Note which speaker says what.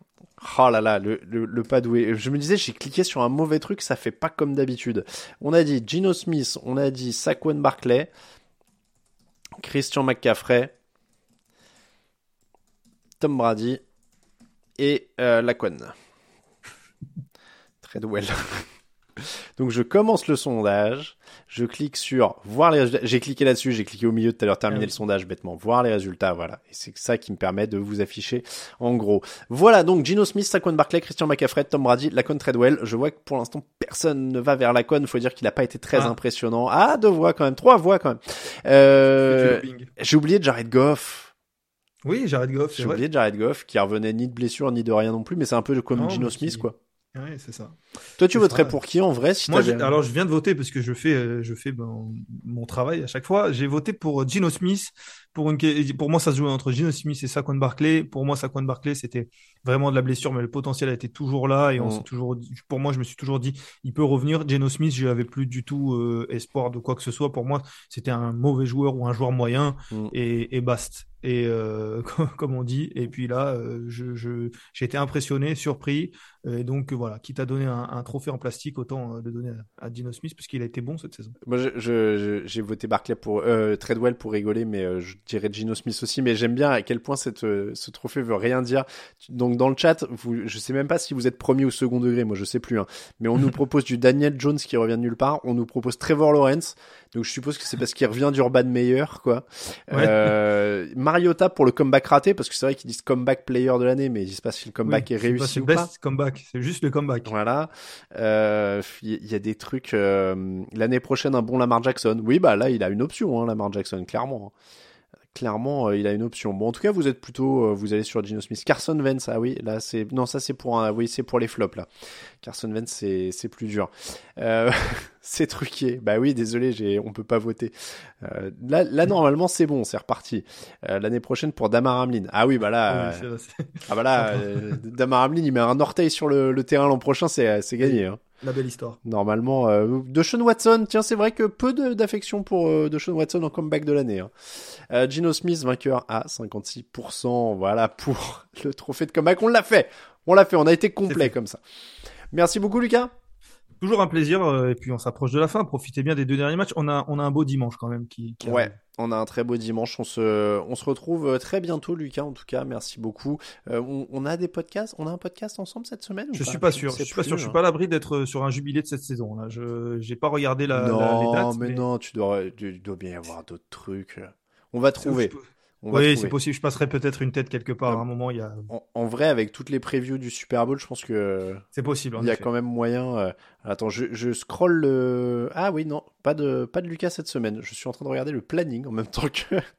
Speaker 1: Oh là là, le, le, le pas doué. Je me disais, j'ai cliqué sur un mauvais truc, ça fait pas comme d'habitude. On a dit Gino Smith, on a dit Saquon Barclay, Christian McCaffrey, Tom Brady et euh, Lacon. Treadwell. Donc je commence le sondage, je clique sur voir les résultats. J'ai cliqué là-dessus, j'ai cliqué au milieu tout à l'heure, terminer
Speaker 2: Ah oui.
Speaker 1: le sondage bêtement. Voir les résultats, voilà. Et c'est ça qui me permet de vous afficher en gros. Voilà donc Gino Smith, Saquon Barclay, Christian McCaffrey, Tom Brady, Lacon Treadwell. Je vois que pour l'instant personne ne va vers Lacon. Faut dire qu'il n'a pas été très
Speaker 2: Ah.
Speaker 1: impressionnant. Ah deux voix quand même, trois voix quand même. Euh, j'ai oublié Jared Goff.
Speaker 2: Oui, Jared Goff, c'est
Speaker 1: J'ai
Speaker 2: vrai.
Speaker 1: oublié Jared Goff qui revenait ni de blessure ni de rien non plus, mais c'est un peu comme
Speaker 2: Non,
Speaker 1: Gino Smith
Speaker 2: qui-
Speaker 1: quoi.
Speaker 2: Ouais, c'est ça.
Speaker 1: Toi tu voterais
Speaker 2: ça.
Speaker 1: pour qui en vrai si
Speaker 2: Moi, alors je viens de voter parce que je fais, euh, je fais ben, mon travail à chaque fois. J'ai voté pour Gino Smith. Pour une, pour moi, ça se jouait entre Gino Smith et Saquon Barkley. Pour moi, Saquon Barkley, c'était vraiment de la blessure, mais le potentiel a été toujours là et on
Speaker 1: Mm.
Speaker 2: toujours, pour moi, je me suis toujours dit, il peut revenir. Gino Smith, je n'avais plus du tout euh, espoir de quoi que ce soit. Pour moi, c'était un mauvais joueur ou un joueur moyen
Speaker 1: Mm.
Speaker 2: et, et bast. Et euh, comme on dit. Et puis là, euh, je, je, j'ai été impressionné, surpris. Et donc voilà, quitte à donner un, un trophée en plastique, autant le donner à, à Dino Smith parce qu'il a été bon cette saison.
Speaker 1: Moi, je- j'ai voté Barclay pour Treadwell pour rigoler, mais je dirais Gino Smith aussi. Mais j'aime bien à quel point cette, ce trophée veut rien dire. Donc dans le chat, vous, je sais même pas si vous êtes premier ou second degré. Moi, je sais plus. Hein. Mais on nous propose du Daniel Jones qui revient de nulle part. On nous propose Trevor Lawrence. Donc je suppose que c'est parce qu'il revient d'Urban Meyer, quoi.
Speaker 2: Ouais.
Speaker 1: Euh, Mariota pour le comeback raté, parce que c'est vrai qu'ils disent comeback player de l'année, mais ils disent pas si le comeback
Speaker 2: Oui,
Speaker 1: est
Speaker 2: c'est pas
Speaker 1: réussi
Speaker 2: ce
Speaker 1: ou
Speaker 2: best
Speaker 1: pas.
Speaker 2: comeback, c'est juste le comeback.
Speaker 1: Voilà. Euh, Il y, a des trucs. euh, L'année prochaine, un bon Lamar Jackson. Oui, bah là, il a une option, hein, Lamar Jackson, clairement. Clairement, euh, il a une option. Bon, en tout cas, vous êtes plutôt, euh, vous allez sur Gino Smith. Carson Wentz, ah oui, là, c'est, non, ça c'est pour un, oui, c'est pour les flops là. Carson Wentz, c'est, c'est plus dur. Euh, c'est truqué. Bah oui, désolé, j'ai, on peut pas voter. Euh, là, là, normalement, c'est bon, c'est reparti. Euh, l'année prochaine pour Damar Hamlin. Ah oui, bah là,
Speaker 2: Oui,
Speaker 1: euh, ah bah là, Damar Hamlin, il met un orteil sur le, le terrain l'an prochain, c'est, c'est gagné. Hein.
Speaker 2: la belle histoire.
Speaker 1: Normalement, euh, Deshaun Watson, tiens, c'est vrai que peu de- d'affection pour euh, Deshaun Watson en comeback de l'année. Hein. Euh, Gino Smith, vainqueur à 56%. Voilà pour le trophée de comeback. On l'a fait. On l'a fait. On a été complet comme ça. Merci beaucoup, Lucas.
Speaker 2: Toujours un plaisir, euh, et puis on s'approche de la fin. Profitez bien des deux derniers matchs. On a, on a un beau dimanche quand même qui. qui
Speaker 1: ouais, on a un très beau dimanche. On se, on se retrouve euh, très bientôt, Lucas. En tout cas, merci beaucoup. Euh, on, on, a des podcasts. On a un podcast ensemble cette semaine
Speaker 2: Je
Speaker 1: ou
Speaker 2: suis pas sûr. Je suis pas sûr. Je suis pas à l'abri d'être sur un jubilé de cette saison. Là, je j'ai pas regardé la.
Speaker 1: Non,
Speaker 2: la, les dates,
Speaker 1: mais, mais, non, tu dois, tu dois bien y avoir d'autres trucs. On va trouver.
Speaker 2: Oui, c'est possible. Je passerai peut-être une tête quelque part. À un moment, il y a.
Speaker 1: En, en, vrai, avec toutes les previews du Super Bowl, je pense que.
Speaker 2: C'est possible.
Speaker 1: Il y a
Speaker 2: effet.
Speaker 1: quand même moyen. Euh... Attends, je, je scroll le. Ah oui, non, pas de, pas de Lucas cette semaine. Je suis en train de regarder le planning en même temps que.